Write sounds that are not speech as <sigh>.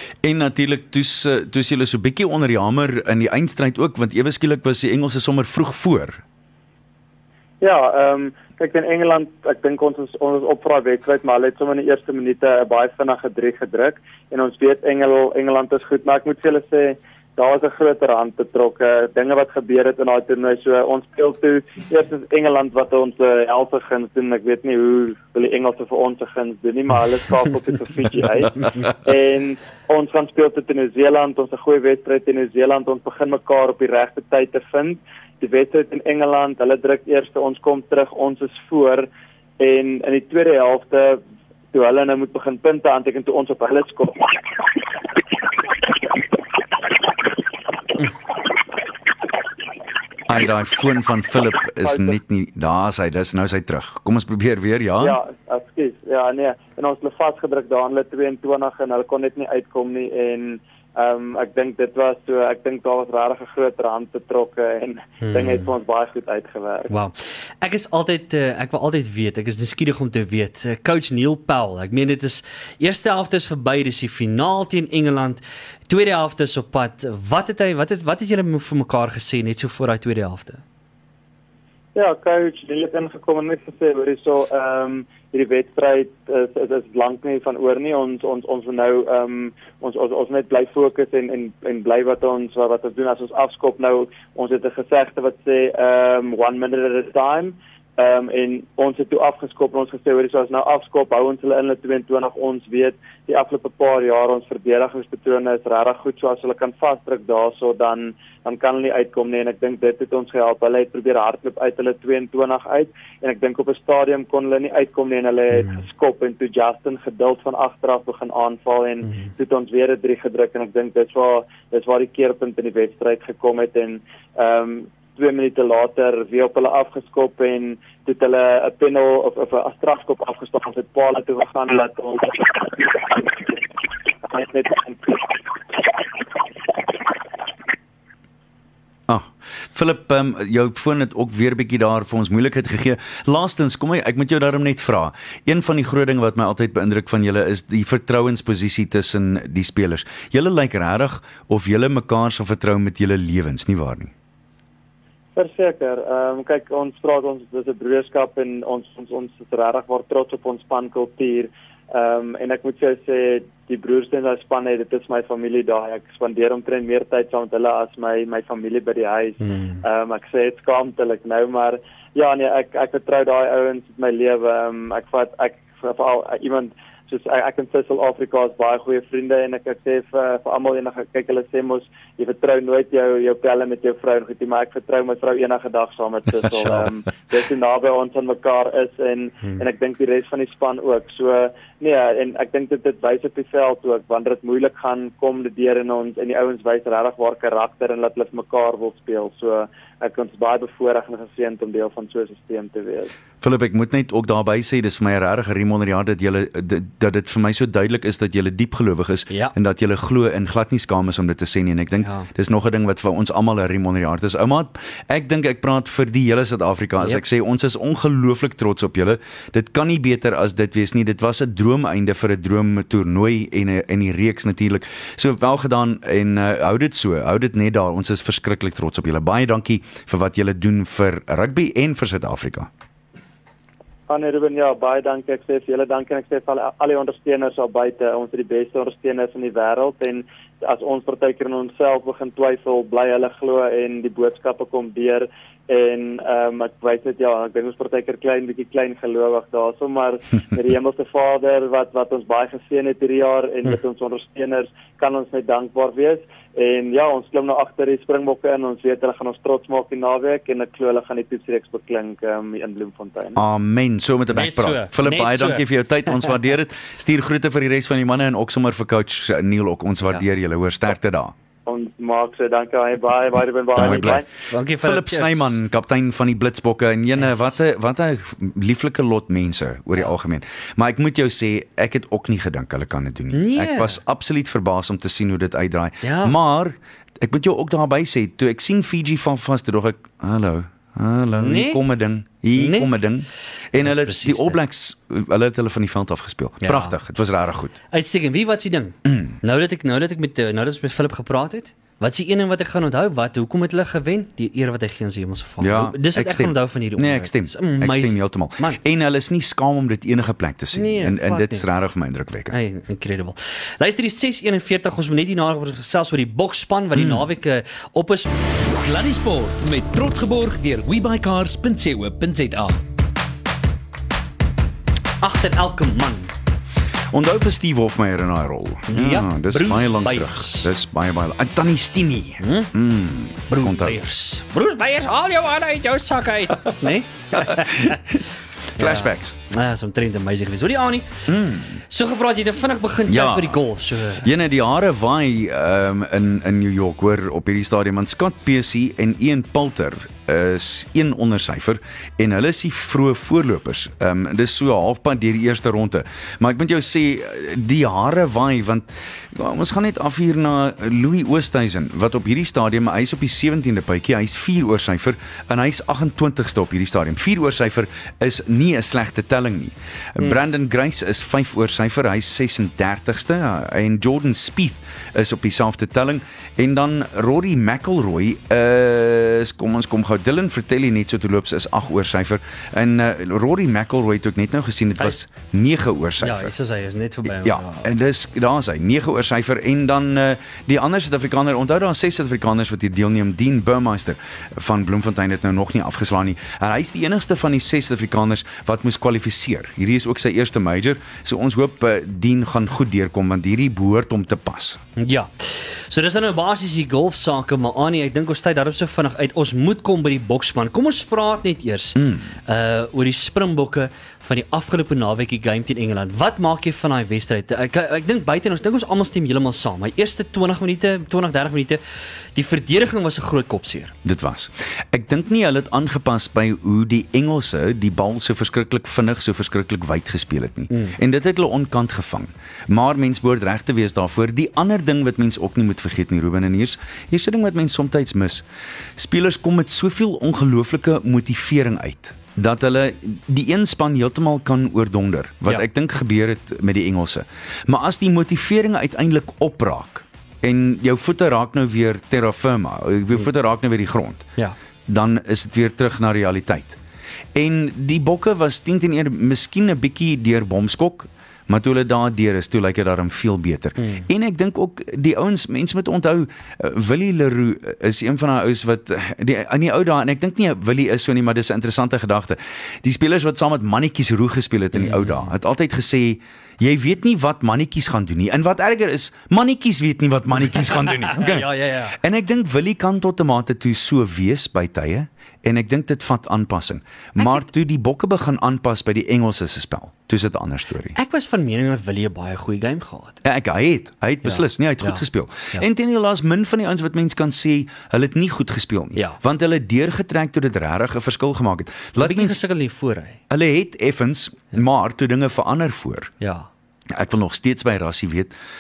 En natuurlik toes eh, toes julle so bietjie onder die hamer in die eindstryd ook want ewe skielik was die Engelse sommer vroeg voor. Ja, ehm um, kyk in Engeland, ek dink ons is ons is op daai wedstryd, maar hulle het sommer in die eerste minute 'n baie vinnige 3 gedruk en ons weet Engel Engeland is goed, maar ek moet vir julle sê daar was 'n groter hand betrokke, dinge wat gebeur het in daai toernooi. So ons speel toe eers is Engeland wat ons uh, elfde guns doen. Ek weet nie hoe wil die Engelse vir ons se guns doen nie, maar hulle skakel tot vir Fiji uit. <laughs> en ons gaan speel teen Nieu-Seeland, ons 'n goeie wedstryd teen Nieu-Seeland. Ons begin mekaar op die regte tyd te vind die wedstryd in Engeland, hulle druk eers, ons kom terug, ons is voor en in die tweede helfte toe hulle nou moet begin punte aanteken toe ons op hulle skop. Ai daai foon van Philip is net nie daar's hy, dis nou is hy terug. Kom ons probeer weer, ja? Ja, ekskuus. Ja, nee. en ons het hulle vasgedruk daar in hulle 22 en hulle kon net nie uitkom nie en Ehm um, ek dink dit was so ek dink daar was regtig 'n groot rand betrokke en hmm. dinge het vir ons baie goed uitgewerk. Wow. Ek is altyd uh, ek wil altyd weet, ek is nuuskierig om te weet. Uh, Coach Neil Powell, ek meen dit is eerste helfte is verby, dis die finaal teen Engeland. Tweede helfte is op pad. Wat het hy wat het wat het julle vir mekaar gesê net so voor daai tweede helfte? Ja, coach, die het ingekom en net gesê hoor hierso ehm um, hierdie wedstryd is is, is lank nie van oor nie. Ons ons ons nou ehm um, ons ons ons net bly fokus en en en bly wat ons wat ons doen as ons afskop nou. Ons het 'n gesegde wat sê ehm um, one minute at a time. Ehm um, en ons het toe afgeskop en ons gesê hoor dis nou afskop hou ons hulle in hulle 22 ons weet die afgelope paar jaar ons verdedigingspatrone is regtig goed so as hulle kan vasdruk daarso dan dan kan hulle nie uitkom nie en ek dink dit het ons gehelp hulle het probeer hardloop uit hulle 22 uit en ek dink op 'n stadium kon hulle nie uitkom nie en hulle het mm. geskop en toe Justin geduld van agteraf begin aanval en mm. toe het ons weer 'n 3 gedruk en ek dink dit was dit was die keerpunt in die wedstryd gekom het en ehm um, 2 minute later weer op hulle afgeskop en het hulle 'n panel of of 'n strafskop afgestop en dit paal toe gegaan laat ons Ah, Philip, um, jou foon het ook weer bietjie daar vir ons moeilikheid gegee. Laastens, kom ek, ek moet jou daarom net vra. Een van die groot dinge wat my altyd beïndruk van julle is die vertrouensposisie tussen die spelers. Julle lyk regtig of julle mekaar sal vertrou met julle lewens, nie waar nie? Verseker, ehm um, kyk ons praat ons dis 'n broerskap en ons ons ons is regtig waar trots op ons spankultuur. Ehm um, en ek moet jou sê die broers in daai span het dit is my familie daai. Ek spandeer omtrent meer tyd saam met hulle as my my familie by die huis. Hmm. Ehm mm. um, ek sê dit skaamtelik nou maar ja nee ek ek vertrou daai ouens met my lewe. Ehm um, ek vat ek veral iemand soos ek, ek en Sissel Afrika is baie goeie vriende en ek, ek sê vir vir almal enige kyk hulle sê mos jy vertrou nooit jou jou pelle met jou vrou en goed jy maar ek vertrou my vrou enige dag saam met <laughs> Sissel. Ehm um, dis hoe naby ons aan mekaar is en hmm. en ek dink die res van die span ook. So nee en ek dink dit dit wys op die veld ook wanneer dit moeilik gaan kom die deur in ons en die ouens wys regtig waar karakter en dat hulle mekaar wil speel. So ek ons baie bevoorreg en geseënd om deel van so 'n stelsel te wees. Philip, ek moet net ook daarby sê dis vir my 'n regtig riem onder die hart dat jy dat dit vir my so duidelik is dat jy diep gelowig is ja. en dat jy glo en glad nie skaam is om dit te sê nie en ek dink ja. dis nog 'n ding wat vir ons almal 'n riem onder die hart is. Ouma, ek dink ek praat vir die hele Suid-Afrika as yep. ek sê ons is ongelooflik trots op julle. Dit kan nie beter as dit wees nie. Dit was 'n droomeinde vir 'n droomtoernooi en 'n in die reeks natuurlik. So wel gedaan en uh, hou dit so. Hou dit net daar. Ons is verskriklik trots op julle. Baie dankie vir wat julle doen vir rugby en vir Suid-Afrika. Anne Ruben, ja, baie dankie. Ek sê vir julle dankie en ek sê vir al, al die ondersteuners daar buite. Ons is die beste ondersteuners in die wêreld en as ons partykeer in onsself begin twyfel, bly hulle glo en die boodskappe kom deur en ehm um, ek weet dit ja, ek dink ons partykeer klein bietjie klein gelowig daarso, maar <laughs> met die Hemelse Vader wat wat ons baie geseën het hierdie jaar en met ons ondersteuners kan ons net dankbaar wees. En ja, ons klim nou agter die Springbokke in. Ons weet hulle gaan ons trots maak die naweek en ek glo hulle gaan die toetsreeks beklink um, in Bloemfontein. Amen. So met 'n backpraat. Philip, baie so. dankie vir jou tyd. Ons <laughs> waardeer dit. Stuur groete vir die res van die manne en ook sommer vir coach Neil ook. Ons waardeer ja. julle. Hoor sterkte daar ons maak so dankie aan baie baie baie baie baie. Dankie Philip Snyman, kaptein van die Blitsbokke en jene yes. wat 'n wat 'n lieflike lot mense oor die ja. algemeen. Maar ek moet jou sê, ek het ook nie gedink hulle kan dit doen nie. Nee. Ek was absoluut verbaas om te sien hoe dit uitdraai. Ja. Maar ek moet jou ook daarby sê, toe ek sien Fiji van vas toe dog ek, hallo. Hallo, nee? hier kom 'n ding. Hier nee? kom 'n ding. En hulle die All Blacks, hulle het hulle van die veld af gespeel. Ja. Pragtig. Dit was regtig goed. Uitstekend. Wie wat s'ie ding? Mm. Nou dat ek nou dat ek met nou dat ons met Philip gepraat het, Wat is die een ding wat ek gaan onthou? Wat hoekom het hulle gewen? Die eer wat hy gee aan sy hemelse Vader. Ja, Dis wat ek, ek gaan onthou van hierdie Nee, ek stem. Ek stem heeltemal. En hulle is nie skaam om dit enige plek te sien nee, en en dit is regtig vir my indrukwekkend. Hey, incredible. Luister die 641 ons moet net hier na gesels oor die boksspan wat die hmm. naweek eh, op is. Sluddy Sport met trots geborg deur webycars.co.za. Agter elke man Onthou vir Steve Hofmeyer in daai rol. Ja, ja dis Bruce baie lank terug. Dis baie baie. En Tannie Stini. Hm? Mm, Bruce Beyers. Bruce Beyers, al jou aan uit jou sak uit, <laughs> né? <laughs> Flashbacks. Ja, so 'n trend amazing gewees. Hoor jy aan nie? Mm. So gepraat jy het vinnig begin ja. by die golf. So Jene die hare waai um, in in New York hoor op hierdie stadium aan Scott Pesci en Ian Poulter is een ondersyfer en hulle is die vroeë voorlopers. Ehm um, dis so halfpad deur die eerste ronde. Maar ek moet jou sê die hare waai want ja, ons gaan net af hier na Louis Oosthuizen wat op hierdie stadium hy's op die 17de puitjie, hy's 4 oorsyfer en hy's 28ste op hierdie stadium. 4 oorsyfer is nie 'n slegte telling nie. Hmm. Brandon Grace is 5 oorsyfer, hy's 36ste en Jordan Spieth is op dieselfde telling en dan Rory McIlroy is kom ons kom gou Dylan Fratelli net so te loop is 8 oorsyfer en uh, Rory McIlroy het ook net nou gesien dit was 9 oorsyfer. Ja, soos hy is net verby. Ja, en dis daar's hy 9 oorsyfer en dan uh, die ander Suid-Afrikaner onthou daar 6 Suid-Afrikaners wat hier deelneem Dean Burmeister van Bloemfontein het nou nog nie afgeslaan nie. En hy's die enigste van die 6 Suid-Afrikaners wat moes kwalifiseer. Hierdie is ook sy eerste major. So ons hoop uh, Dean gaan goed deurkom want hierdie behoort hom te pas. Ja. So dis nou basies die golf sake, maar Annie, ek dink ons tyd daarop so vinnig uit. Ons moet kom by die boksman. Kom ons praat net eers mm. uh oor die Springbokke van die afgelope naweek die game teen Engeland. Wat maak jy van daai wedstryd? Ek ek, ek dink buite ons dink ons almal stem heeltemal saam. My eerste 20 minute, 20 30 minute, die verdediging was 'n groot kopseer. Dit was. Ek dink nie hulle het aangepas by hoe die Engelse die bal so verskriklik vinnig, so verskriklik wyd gespeel het nie. Mm. En dit het hulle onkant gevang. Maar mens behoort reg te wees daarvoor. Die ander ding wat mens ook nie moet vergeet nie, Ruben en hier's hier's 'n ding wat mens soms mis. Spelers kom met soveel ongelooflike motivering uit dat hulle die een span heeltemal kan oordonder wat ja. ek dink gebeur het met die Engelse. Maar as die motivering uiteindelik opraak en jou voete raak nou weer terra firma, jou voete raak nou weer die grond. Ja. Dan is dit weer terug na realiteit. En die bokke was 10 teen 1 miskien 'n bietjie deur bomskok maar toe hulle daardeur is, toe lyk dit daarom veel beter. Hmm. En ek dink ook die ouens, mense moet onthou uh, Willie Leroux is een van daai ouens wat die in die ou dae en ek dink nie Willie is so nie, maar dis 'n interessante gedagte. Die spelers wat saam met mannetjies roeg gespeel het in die hmm. ou dae, het altyd gesê jy weet nie wat mannetjies gaan doen nie. En wat erger is, mannetjies weet nie wat mannetjies gaan doen nie. <laughs> Okay. ja, ja, ja. En ek dink Willie kan tot 'n mate toe so wees by tye en ek dink dit vat aanpassing. Maar het, toe die bokke begin aanpas by die Engelse se spel, toe is dit 'n ander storie. Ek was van mening dat Willie 'n baie goeie game gehad het. Ja, ek hy het, hy het ja, beslis, nie hy het ja, goed gespeel. Ja. En teen die laas min van die ouens wat mens kan sê, hulle het nie goed gespeel nie, ja. want hulle deurgetrek tot dit regtig 'n verskil gemaak het. Laat mense gesukkel nie voor hy. Hulle het effens, ja. maar toe dinge verander voor. Ja. Ek wil nog steeds by Rassie weet.